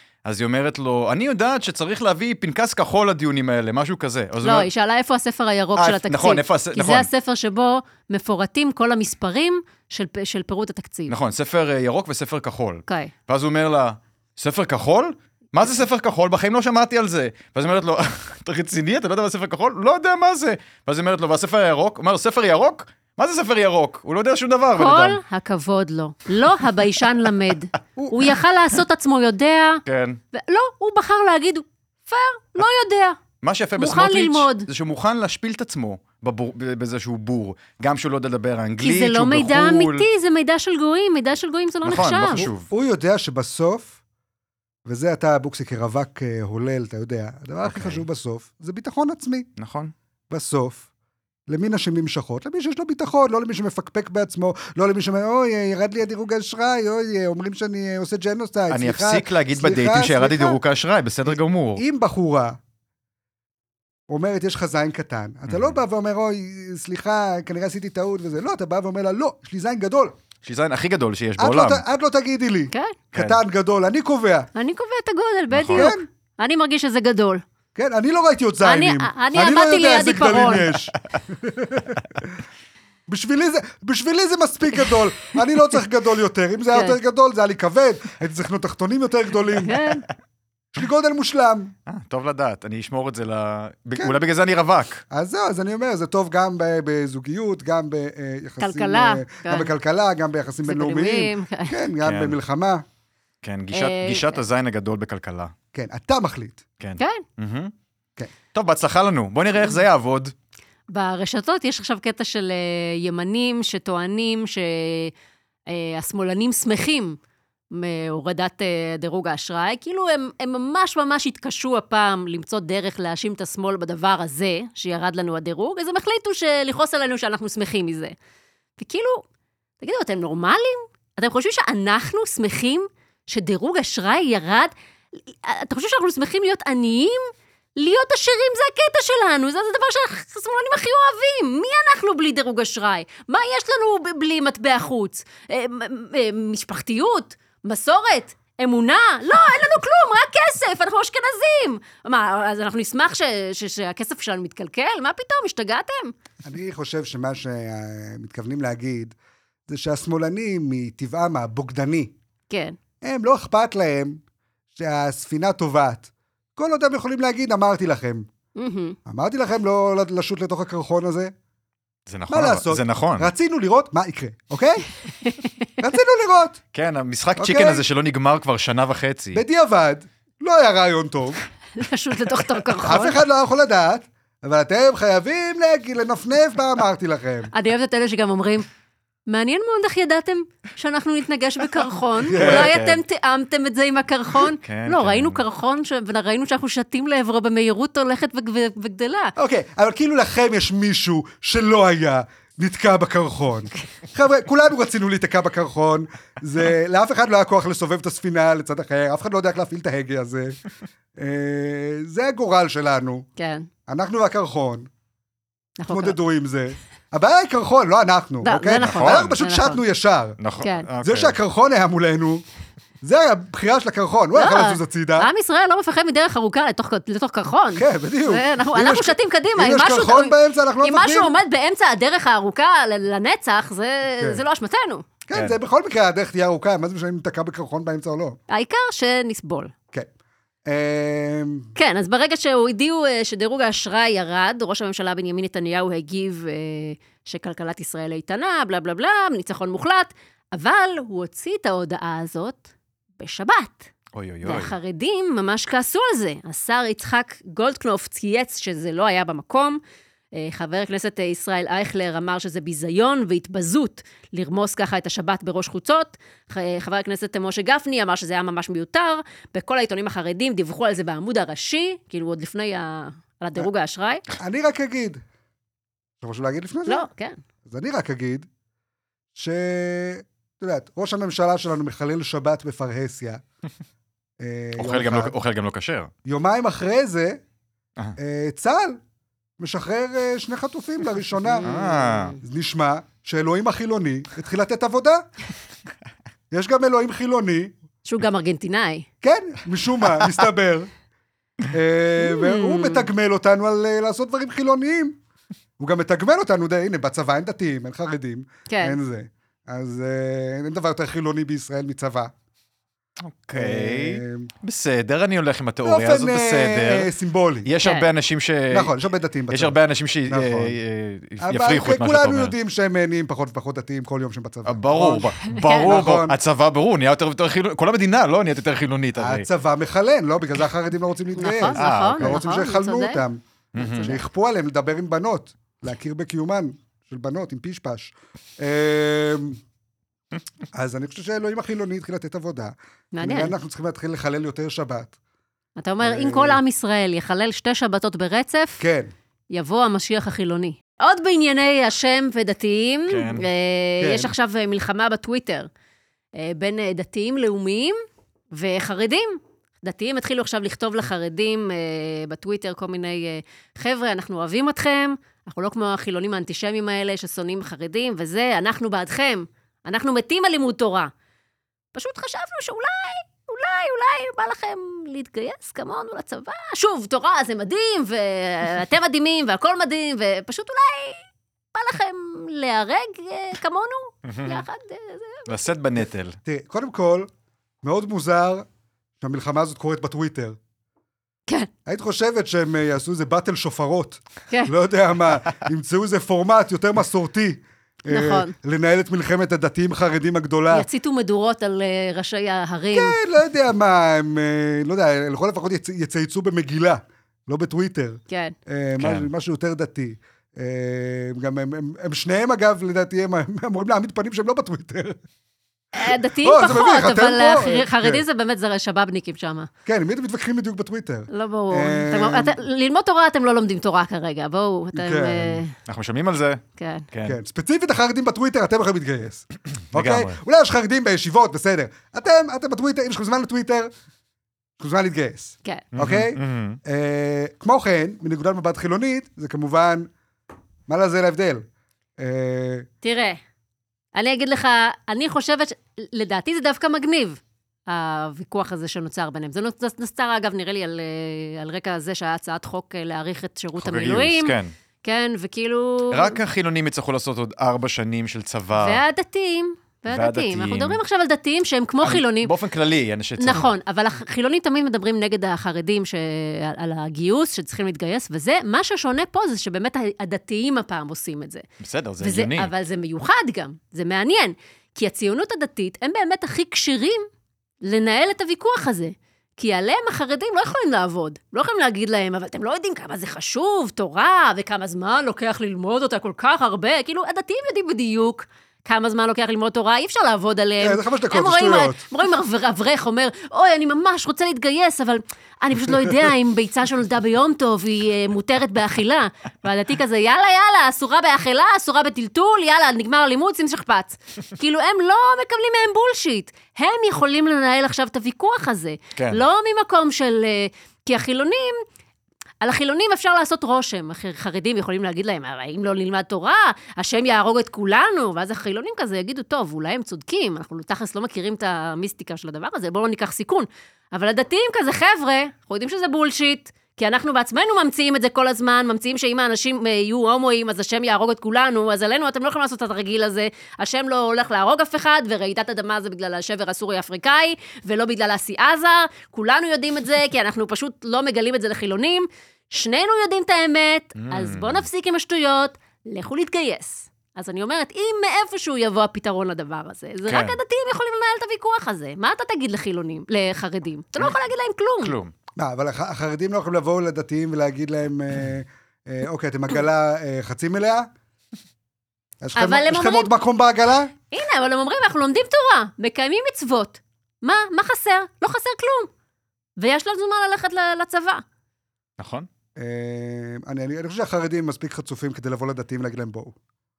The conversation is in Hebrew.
אז היא אומרת לו, אני יודעת שצריך להביא פנקס כחול לדיונים האלה, משהו כזה. אז הוא לא, אומר, היא שאלה איפה הספר הירוק אה, של התקציב. נכון, איפה הס- כי נכון. זה הספר שבו מפורטים כל המספרים של, פ- של פירוט התקציב. נכון, ספר אה, ירוק וספר כחול. אוקיי. ואז הוא אומר לה, ספר כחול? מה זה ספר כחול? בחיים לא שמעתי על זה. ואז היא אומרת לו, אתה רציני? אתה לא יודע מה זה ספר כחול? לא יודע מה זה. ואז היא אומרת לו, והספר הירוק? הוא אומר לו, ספר ירוק? מה זה ספר ירוק? הוא לא יודע שום דבר, כל בן אדם. הכבוד לו. לא הביישן למד. הוא יכל לעשות עצמו יודע, כן. ו- לא, הוא בחר להגיד, פייר, לא יודע. מה שיפה מוכן בסמוטריץ', ללמוד. זה שהוא מוכן להשפיל את עצמו בבור, ב- בזה שהוא בור. גם שהוא לא יודע לדבר אנגלית, כי זה לא שהוא מידע בחו"ל. אמיתי, זה מידע של גויים, מידע של גויים זה לא נכון, נחשב. לא חשוב. הוא יודע שבסוף וזה אתה, בוקסי, כרווק אה, הולל, אתה יודע, הדבר הכי אוקיי. חשוב בסוף זה ביטחון עצמי. נכון. בסוף, למי נשים נמשכות? למי שיש לו ביטחון, לא למי שמפקפק בעצמו, לא למי שאומר, אוי, ירד לי הדירוג האשראי, אוי, אה, אומרים שאני אה, עושה ג'נוסטייד, אני סליחה, אפסיק להגיד סליחה, אה, בדייטים שירדתי סליחה." דירוג האשראי, בסדר גמור. אם בחורה אומרת, יש לך זין קטן, אתה לא Mhm. בא ואומר, אוי, סליחה, כנראה עשיתי טעות וזה, לא, אתה בא ואומר לה, לא, יש לי זין גדול. יש לי זין הכי גדול שיש את לא בעולם. ת- את לא תגידי לי, כן, קטן, גדול, אני קובע. אני קובע את הגודל, נכון. בדיוק. אני מרגיש שזה גדול. כן, אני לא ראיתי עוד אני- זיינים. לא אני עמדתי ליד עיפרון. יש. בשבילי זה, בשבילי זה מספיק גדול, אני לא צריך גדול יותר. אם זה היה כן. יותר גדול, זה היה לי כבד, הייתי צריך לקנות תחתונים יותר גדולים. כן, יש לי גודל מושלם. אה, טוב לדעת, אני אשמור את זה ל... ב- כן. אולי בגלל זה אני רווק. אז זהו, אז אני אומר, זה טוב גם ב- בזוגיות, גם ביחסים... כלכלה, אה, גם כן. בכלכלה, גם ביחסים זה בינלאומיים. בינלאומיים. כן. כן, גם כן. במלחמה. כן, גישת- אה, גישת הזין הגדול בכלכלה. כן, אתה מחליט. כן. כן. מהמם. כן. טוב, בהצלחה לנו. בוא נראה איך זה יעבוד. ברשתות יש עכשיו קטע של אה, ימנים שטוענים שהשמאלנים שמחים מהורדת אה, דירוג האשראי. כאילו הם, הם ממש ממש התקשו הפעם למצוא דרך להאשים את השמאל בדבר הזה, שירד לנו הדירוג, אז הם החליטו לכעוס עלינו שאנחנו שמחים מזה. וכאילו, תגידו, אתם נורמלים? אתם חושבים שאנחנו שמחים שדירוג אשראי ירד? אתם חושבים שאנחנו שמחים להיות עניים? להיות עשירים זה הקטע שלנו, זה הדבר שהשמאלנים הכי אוהבים. מי אנחנו בלי דירוג אשראי? מה יש לנו ב- בלי מטבע חוץ? אה, מ- אה, משפחתיות? מסורת? אמונה? לא, אין לנו כלום, רק כסף, אנחנו אשכנזים. מה, אז אנחנו נשמח ש- ש- שהכסף שלנו מתקלקל? מה פתאום, השתגעתם? אני חושב שמה שמתכוונים להגיד, זה שהשמאלנים מטבעם הבוגדני, כן. הם, לא אכפת להם שהספינה טובעת. כל עוד הם יכולים להגיד, אמרתי לכם. מהמם. אמרתי לכם לא לשוט לתוך הקרחון הזה. זה נכון, אבל- לעשות? זה נכון. רצינו לראות מה יקרה, אוקיי? רצינו לראות. כן, המשחק אוקיי. צ'יקן הזה שלא נגמר כבר שנה וחצי. בדיעבד, לא היה רעיון טוב, פשוט לתוך תור אף קרחון. אחד לא יכול לדעת, אבל אתם חייבים להגיד, לנפנף מה אמרתי לכם. אני אוהבת את אלה שגם אומרים, מעניין מאוד איך ידעתם שאנחנו נתנגש בקרחון, אולי כן. אתם תיאמתם את זה עם הקרחון? כן, לא, כן. ראינו קרחון, ש- וראינו שאנחנו שתים לעברו במהירות הולכת וגב- וגדלה. אוקיי, אבל כאילו לכם יש מישהו שלא היה נתקע בקרחון. חבר'ה, כולנו רצינו להיתקע בקרחון, זה, לאף אחד לא היה כוח לסובב את הספינה לצד אחר, אף אחד לא יודע איך להפעיל את ההגה הזה. אה, זה הגורל שלנו, כן. אנחנו והקרחון, אוקיי. נכון, התמודדו עם זה. הבעיה היא קרחון, לא אנחנו, לא, אוקיי? זה נכון, אנחנו זה פשוט נכון. שטנו ישר. נכון. כן. אוקיי. זה שהקרחון היה מולנו, זה היה הבחירה של הקרחון, הוא היה יכול לא. לזוז הצידה. עם ישראל לא מפחד מדרך ארוכה לתוך לתוך קרחון. אה? כן, בדיוק. זה, אנחנו אם אנחנו יש- שתים קדימה, אם אם יש משהו- קרחון באמצע, אנחנו לא אם מפחדים. משהו עומד באמצע הדרך הארוכה ל- לנצח, זה- כן. זה לא אשמתנו. כן, כן. זה בכל מקרה הדרך תהיה ארוכה, מה זה משנה אם ניתקע בקרחון באמצע או לא. העיקר שנסבול. כן. אמ, כן, אז ברגע שהודיעו אה, שדירוג האשראי ירד, ראש הממשלה בנימין נתניהו הגיב אה, שכלכלת ישראל איתנה, בלה בלה בלה, ניצחון מוחלט, אבל הוא הוציא את ההודעה הזאת בשבת. אוי אוי אוי. והחרדים ממש כעסו על זה. השר יצחק גולדקנופ צייץ שזה לא היה במקום. אה, חבר הכנסת אה, ישראל אייכלר אמר שזה ביזיון והתבזות לרמוס ככה את השבת בראש חוצות. ח- אה, חבר הכנסת משה גפני אמר שזה היה ממש מיותר. בכל העיתונים החרדים דיווחו על זה בעמוד הראשי, כאילו עוד לפני ה... על הדירוג האשראי. אני רק אגיד, יש לך משהו להגיד לפני זה? לא, כן. אז אני רק אגיד, ש... את יודעת, ראש הממשלה שלנו מחלל שבת בפרהסיה. אה, יום אוכל גם לא- אחד. אוכל גם לא כשר. יומיים אחרי זה, אה. אה, צה"ל משחרר אה, שני חטופים לראשונה. אה. אז נשמע שאלוהים החילוני התחיל לתת עבודה. יש גם אלוהים חילוני, שהוא גם ארגנטינאי. כן, משום מה, מסתבר. אה, Hmm. והוא מתגמל אותנו על אה, לעשות דברים חילוניים. הוא גם מתגמל אותנו, די, הנה, בצבא אין דתיים, אין חרדים, כן. אין זה. אז אה, אין דבר יותר חילוני בישראל מצבא. אוקיי. אה, בסדר, אני הולך עם התיאוריה הזאת, באופן, אה, בסדר. סימבולי. יש כן. הרבה אנשים ש... נכון, יש הרבה דתיים בצבא. יש הרבה אנשים נכון. שיפריחו את אבל מה שאתה כולנו אומר. אה, יודעים שהם אה, נהיים פחות ופחות דתיים כל יום שהם בצבא. ברור, נכון. ברור, נכון. ברור. הצבא ברור, נהיה יותר ויותר חילוני, כל המדינה לא נהיית יותר חילונית הרי. הצבא מחלן, לא? בגלל זה החרדים לא רוצים להתגייס. נכון, אה, נכון, לא רוצים נכון, אתה שיחלמו צודק. אותם. Mm-hmm. שיכפו עליהם לדבר עם בנות, להכיר בקיומן של בנות, עם פישפש. אמ, אז אני חושב שאלוהים החילוני התחיל לתת עבודה. מעניין. כנראה אנחנו צריכים להתחיל לחלל יותר שבת. אתה אומר, אם כל עם ישראל יחלל שתי שבתות ברצף, כן. יבוא המשיח החילוני. עוד בענייני השם ודתיים, כן. אה, כן. יש עכשיו אה, מלחמה בטוויטר אה, בין אה, דתיים לאומיים וחרדים. דתיים התחילו עכשיו לכתוב לחרדים אה, בטוויטר כל מיני, אה, חבר'ה, אנחנו אוהבים אתכם, אנחנו לא כמו החילונים האנטישמים האלה ששונאים חרדים וזה, אנחנו בעדכם, אנחנו מתים על לימוד תורה. פשוט חשבנו שאולי, אולי, אולי בא לכם להתגייס כמונו לצבא. שוב, תורה זה מדהים, ואתם מדהימים, והכל מדהים, ופשוט אולי בא לכם להיהרג אה, כמונו, יחד. אה, זה. לשאת בנטל. תראה, קודם כל, מאוד מוזר שהמלחמה הזאת קורית בטוויטר. כן. היית חושבת שהם אה, יעשו איזה באטל שופרות, כן. לא יודע מה, ימצאו איזה פורמט יותר מסורתי. אה, נכון. לנהל את מלחמת הדתיים-חרדים הגדולה. יציתו מדורות על אה, ראשי ההרים. כן, לא יודע מה, הם, אה, לא יודע, לכל הפחות יצ- יצייצו במגילה, לא בטוויטר. כן. אה, כן. משהו- משהו יותר דתי. אה, גם הם, הם, הם שניהם, אגב, לדעתי, הם הם אמורים להעמיד פנים שהם לא בטוויטר. הדתיים לא, זה מביך, אה, פחות, אתם אבל פה, החר- אה, חרדים כן. זה באמת זרי שבאבניקים שם. כן, עם מי אתם מתווכחים בדיוק בטוויטר? לא ברור. אה, אתם- אתם- ללמוד תורה אתם לא לומדים תורה כרגע, בואו, אתם... כן. אה, אנחנו משלמים על זה. כן. כן, ספציפית החרדים בטוויטר, אתם יכולים להתגייס. אוקיי? לגמרי. אולי יש חרדים בישיבות, בסדר. אתם, אתם בטוויטר, אם יש לכם זמן לטוויטר, יש לכם זמן להתגייס, כן. אוקיי? מהמם. אה, כמו כן, מנקודת מבט חילונית, זה כמובן, מה לזה להבדל? אה, תראה, אני אגיד לך, אני חושבת, ש- לדעתי זה דווקא מגניב, הוויכוח הזה שנוצר ביניהם. זה נוצ- נוצר, אגב, נראה לי, על, אה, על רקע זה שהיה הצעת חוק אה, להאריך את שירות חוק המילואים. הגיוס, כן. כן, וכאילו... רק החילונים יצטרכו לעשות עוד ארבע שנים של צבא. והדתיים. והדתיים. אנחנו והדתיים. מדברים עכשיו על דתיים שהם כמו אני- חילונים. באופן כללי, אנשי צבא. נכון, אבל החילונים תמיד מדברים נגד החרדים ש... על- על הגיוס, שצריכים להתגייס וזה. מה ששונה פה זה שבאמת הדתיים הפעם עושים את זה. בסדר, זה וזה, הגיוני. אבל זה מיוחד גם, זה מעניין. כי הציונות הדתית, הם באמת הכי כשירים לנהל את הוויכוח הזה. כי עליהם החרדים לא יכולים לעבוד. לא יכולים להגיד להם, אבל אתם לא יודעים כמה זה חשוב, תורה, וכמה זמן לוקח ללמוד אותה כל כך הרבה. כאילו, הדתיים יודעים בדיוק כמה זמן לוקח ללמוד תורה, אי אפשר לעבוד עליהם. כן, זה חמש דקות, הם זה רואים- שטויות. הם רואים אבר- אברך אומר, אוי, אני ממש רוצה להתגייס, אבל אני פשוט לא יודע אם ביצה שנולדה ביום טוב היא אה, מותרת באכילה. והדתי כזה, יאללה, יאללה, אסורה באכילה, אסורה בטלטול, יאללה, נגמר הלימוד, שים שכפ"ץ. כאילו, הם לא מקבלים מהם בולשיט. הם יכולים לנהל עכשיו את הוויכוח הזה. כן. לא ממקום של... אה, כי החילונים... על החילונים אפשר לעשות רושם. הח- חרדים יכולים להגיד להם, "אבל אם לא נלמד תורה, השם יהרוג את כולנו, ואז החילונים כזה יגידו, טוב, אולי הם צודקים, אנחנו תכלס לא מכירים את המיסטיקה של הדבר הזה, בואו לא ניקח סיכון. אבל הדתיים כזה, חבר'ה, אנחנו יודעים שזה בולשיט, כי אנחנו בעצמנו ממציאים את זה כל הזמן, ממציאים שאם האנשים אה, יהיו הומואים, אז השם יהרוג את כולנו, אז עלינו אתם לא יכולים לעשות את הרגיל הזה, השם לא הולך להרוג אף אחד, ורעידת אדמה זה בגלל השבר הסורי-אפריקאי, ולא בגלל אסי עזה, כולנו יודעים את זה, כי אנחנו פשוט לא מגלים את זה לחילונים. שנינו יודעים את האמת, אז בואו נפסיק עם השטויות, לכו להתגייס. אז אני אומרת, אם מאיפשהו יבוא הפתרון לדבר הזה, זה כן. רק הדתיים יכולים לנהל את הוויכוח הזה. מה אתה תגיד לחילונים, לחרדים? אתה לא יכול להגיד להם כלום. כלום. מה, אבל הח- החרדים לא יכולים לבוא לדתיים ולהגיד להם, אה, אה, אוקיי, אתם עגלה אה, חצי מלאה? יש לכם- אבל הם יש לכם אומרים- עוד מקום בעגלה? הנה, אבל הם אומרים, אנחנו לומדים תורה, מקיימים מצוות. מה, מה חסר? לא חסר כלום. ויש לנו זמן ללכת ל- לצבא. נכון? אה, אני, אני, אני חושב שהחרדים מספיק חצופים כדי לבוא לדתיים ולהגיד להם בואו.